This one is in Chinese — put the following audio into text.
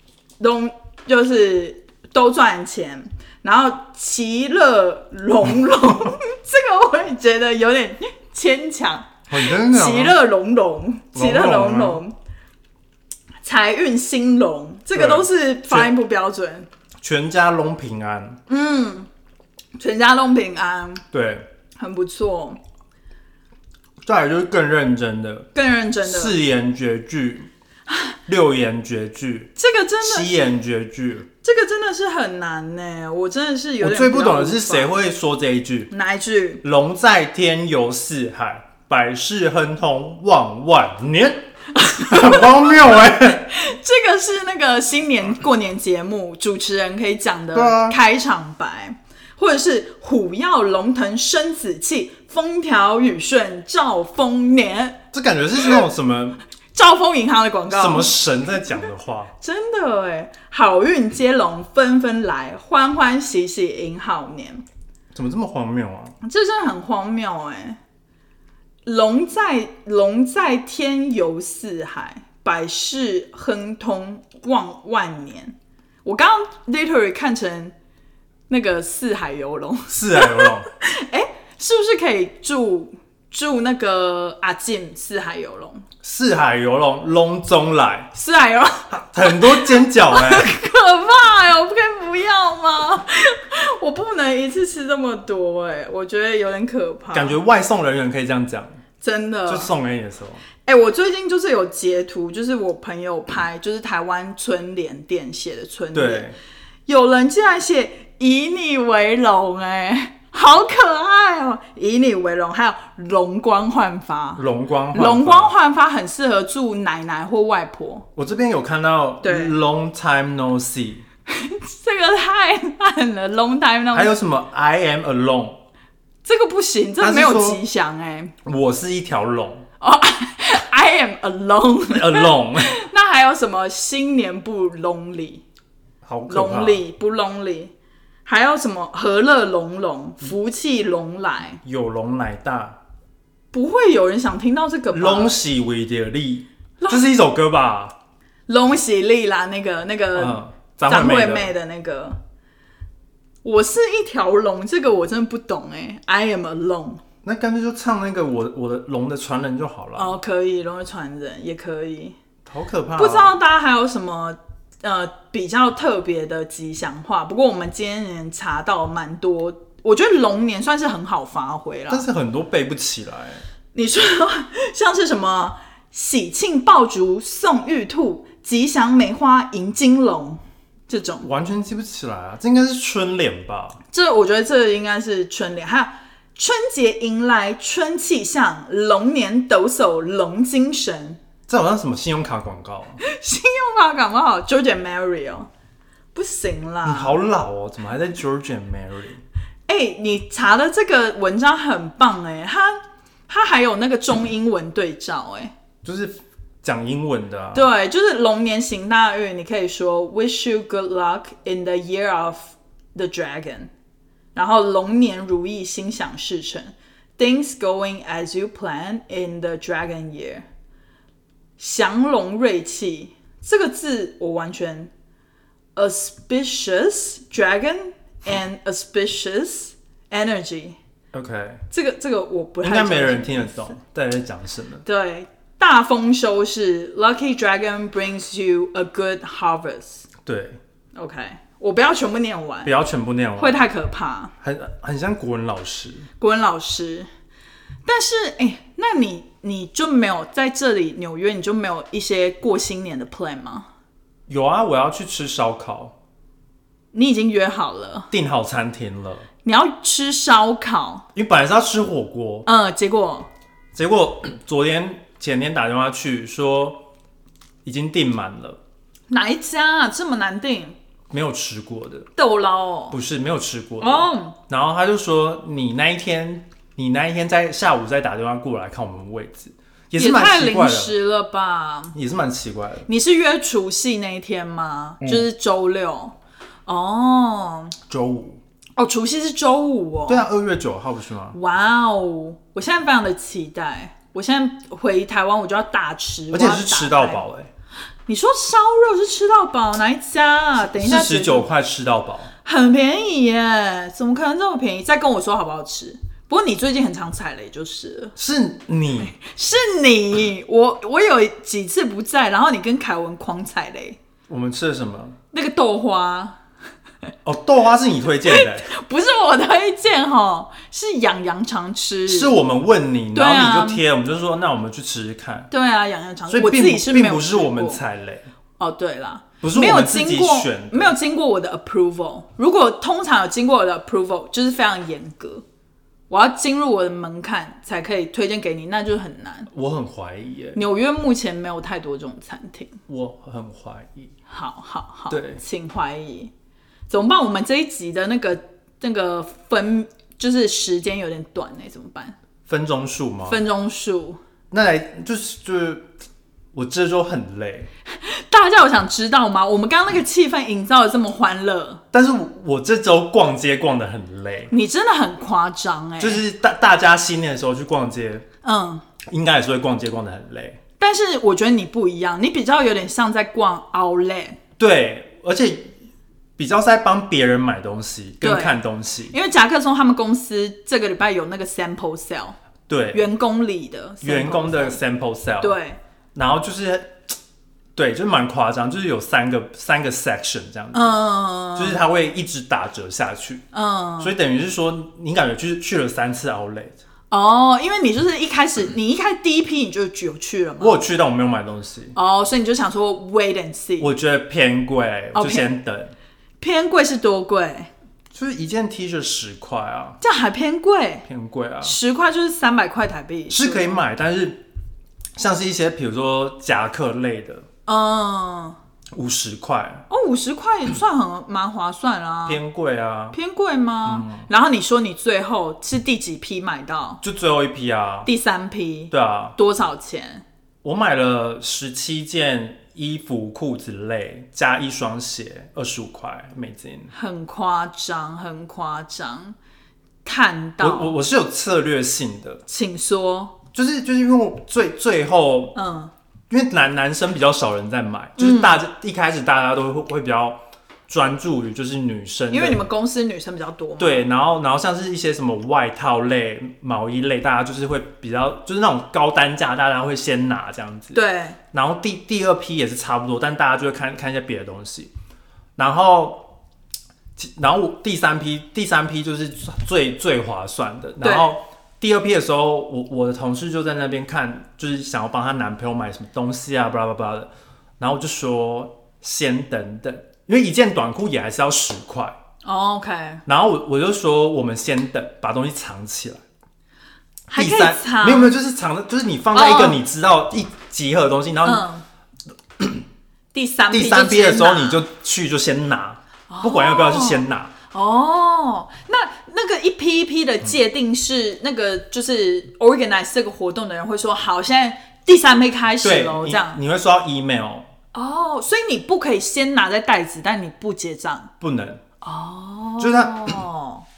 龙就是都赚钱，然后其乐融融， 这个我也觉得有点牵强，哦你真的其乐融融，其乐融融融啊融，财运兴隆，这个对都是发音不标准，全家龙平安，全家都平安，对。很不错，再来就是更认真的，更认真的。四言绝 句、六言绝句、这个真的，七言绝句。这个真的是很难呢。我真的是有我点最不比较懂的无是法谁会说这一句哪一句“龙在天游四海，百世亨通望万年”， 很荒谬哎、这个是那个新年过年节目主持人可以讲的对啊开场白，或者是虎跃龙腾生紫气，风调雨顺兆丰年。这感觉是那种什么兆丰银行的广告，什么神在讲的话。真的哎，好运接龙纷纷来，欢欢喜喜迎好年。怎么这么荒谬啊？这真的很荒谬哎、龙在龙在天游四海，百世亨通望万年。我刚刚 literally 看成那个四海游龙， 四海游龙，是不是可以祝祝那个阿进四海游龙？四海游龙，龙中来，四海游龙 很多尖角哎、可怕哎、我不可以不要吗？ 我不能一次吃这么多哎、我觉得有点可怕，感觉外送人员可以这样讲，真的就送给你的时候。哎、我最近就是有截图，就是我朋友拍，就是台湾春联店写的春对联，，有人竟然写“以你为荣”，哎，好可爱哦、以你为荣”，还有“容光焕发龙光”，“焕发容光焕发”很适合住奶奶或外婆，我这边有看到对 long time no see，这个太烂了，long time no，还有什么 I am alone，这个不行，这他个是没有说吉祥哎、我是一条龙 i am alone。 alone，那还有什么新年不 lonely？好可怕。 lonely 不 lonely，还有什么和乐融融、嗯福气隆来，有龙乃大，不会有人想听到这个吧？龙喜为的利，这是一首歌吧？龙喜利啦，那个那个嗯，张惠呃惠妹妹的。的那个，我是一条龙，这个我真的不懂哎、I am alone，那干脆就唱那个我我的龙的传人就好了，哦，可以，龙的传人也可以，好可怕哦。不知道大家还有什么。呃，比较特别的吉祥话，不过我们今天查到蛮多，我觉得龙年算是很好发挥啦。但是很多背不起来，你说像是什么喜庆爆竹送玉兔，吉祥梅花迎金龙这种，完全记不起来啊。这应该是春联吧？这我觉得这应该是春联。还有春节迎来春气象，龙年抖擞龙精神。这好像什么信用卡广告啊，信用卡感不好，George and Mary 哦，不行啦。你好老哦，怎么还在 George and Mary？哎、你查的这个文章很棒哎、它它还有那个中英文对照哎、就是讲英文的、啊，对，就是龙年行大运，你可以说 Wish you good luck in the year of the dragon，然后龙年如意，心想事成，Things going as you plan in the dragon year，降龙瑞气这个字我完全 auspicious dragon and auspicious energy， OK，这个这个我不太应该了没解人听得懂在在讲什么。对，大丰收是 Lucky Dragon brings you a good harvest。对， OK，我不要全部念完不，要全部那样会玩，太可怕。很很像国文老师。国文老师，但是哎、那你你就没有在这里纽约，你就没有一些过新年的 plan 吗？有啊，我要去吃烧烤，你已经约好了，订好餐厅了，你要吃烧烤，因为本来是要吃火锅，呃，结果结果昨天前天打电话去说已经订满了，哪一家、啊、这么难订？没有吃过的，豆捞哦，不是没有吃过的。哦，然后他就说你那一天，你那一天在下午再打电话过来看我们位置，也哦是也蛮太奇临怪的，时了吧？也是蛮奇怪的。你是约除夕那一天吗？嗯就是周六。哦，周五，哦，除夕是周五哦。对啊，二月九号不是吗？哇哦！我现在非常的期待，我现在回台湾我就要大吃，而且我要是打吃到开。饱哎、你说烧肉是吃到饱哪一家、啊？等一下是十九，块吃到饱。很便宜耶，怎么可能这么便宜？再跟我说好不好吃？不过你最近很常踩雷就是了，是你，是你我我有几次不在，然后你跟凯文狂踩雷，我们吃了什么？那个豆花哦，豆花是你推荐 的欸、不是我推荐哈，是养羊常吃，是我们问你，对啊然后你就贴，我们就说那我们去吃吃看。对啊，养羊常吃，所以我自并己不是没并有不是吃我们过踩雷，哦，对啦，不是我没有们自己经过选的没有经过我的 approval。如果通常有经过我的 approval，就是非常严格，我要进入我的门槛才可以推荐给你，那就很难。我很怀疑耶，纽约目前没有太多这种餐厅。我很怀疑。好好好，对请怀疑。怎么办？我们这一集的那个那个分就是时间有点短呢、怎么办？分钟数吗？分钟数，那来就是就是，我这周很累，大家有想知道吗？我们刚刚那个气氛营造的这么欢乐，但是我我这周逛街逛的很累，你真的很夸张哎，就是大大家新年的时候去逛街，嗯。应该也是会逛街逛的很累。但是我觉得你不一样，你比较有点像在逛 Outlet，对，而且比较是在帮别人买东西跟对看东西。因为夹克松他们公司这个礼拜有那个 sample sale，对，员工里的 sample 员工的 sale sample sale，，对，然后就是，对，就是蛮夸张，就是有三个三个 section 这样子，嗯就是它会一直打折下去，嗯，所以等于是说，你感觉就是去了三次 outlet，哦，因为你就是一开始你一开始第一批你就有去了嘛，我有去，但我没有买东西，哦，所以你就想说 wait and see，我觉得偏贵，哦就先等，偏贵是多贵？就是一件 T 恤十块啊，这样还偏贵，偏贵啊，十块就是三百块台币，是可以买，但是像是一些比如说夹克类的，嗯，五十块哦，五十块算很蛮划算啦、偏嗯贵啊，偏贵吗？然后你说你最后是第几批买到？就最后一批啊，第三批对啊，多少钱？我买了十七件衣服、裤子类，加一双鞋，二十五块美金。很夸张，很夸张。看我我到，我是有策略性的，请说。就是就是因为我最最后，嗯，因为男男生比较少人在买，就是大家、一开始大家都会会比较专注于就是女生的，因为你们公司女生比较多嘛。，对，然后然后像是一些什么外套类、毛衣类，大家就是会比较就是那种高单价，大家会先拿这样子。对，然后第第二批也是差不多，但大家就会看看一些别的东西。然后，其然后我第三批第三批就是最最划算的。对然后第二批的时候，我我的同事就在那边看，就是想要帮她男朋友买什么东西啊，巴拉巴拉的。然后我就说先等等，因为一件短裤也还是要十块。哦 OK，然后我我就说我们先等，把东西藏起来。还可第以三藏。没有没有，就是藏的，就是你放在一个哦你知道一集合的东西，然后你嗯。第三批第三批的时候你就直就去就先拿，不管要不要就先拿。接拿哦，那那个一批一批的界定是、那个就是 organize 这个活动的人会说，好，现在第三杯开始对，嗯喽，你这样你会收到 email，哦，所以你不可以先拿在袋子，但你不结账不能，哦，就是他哦，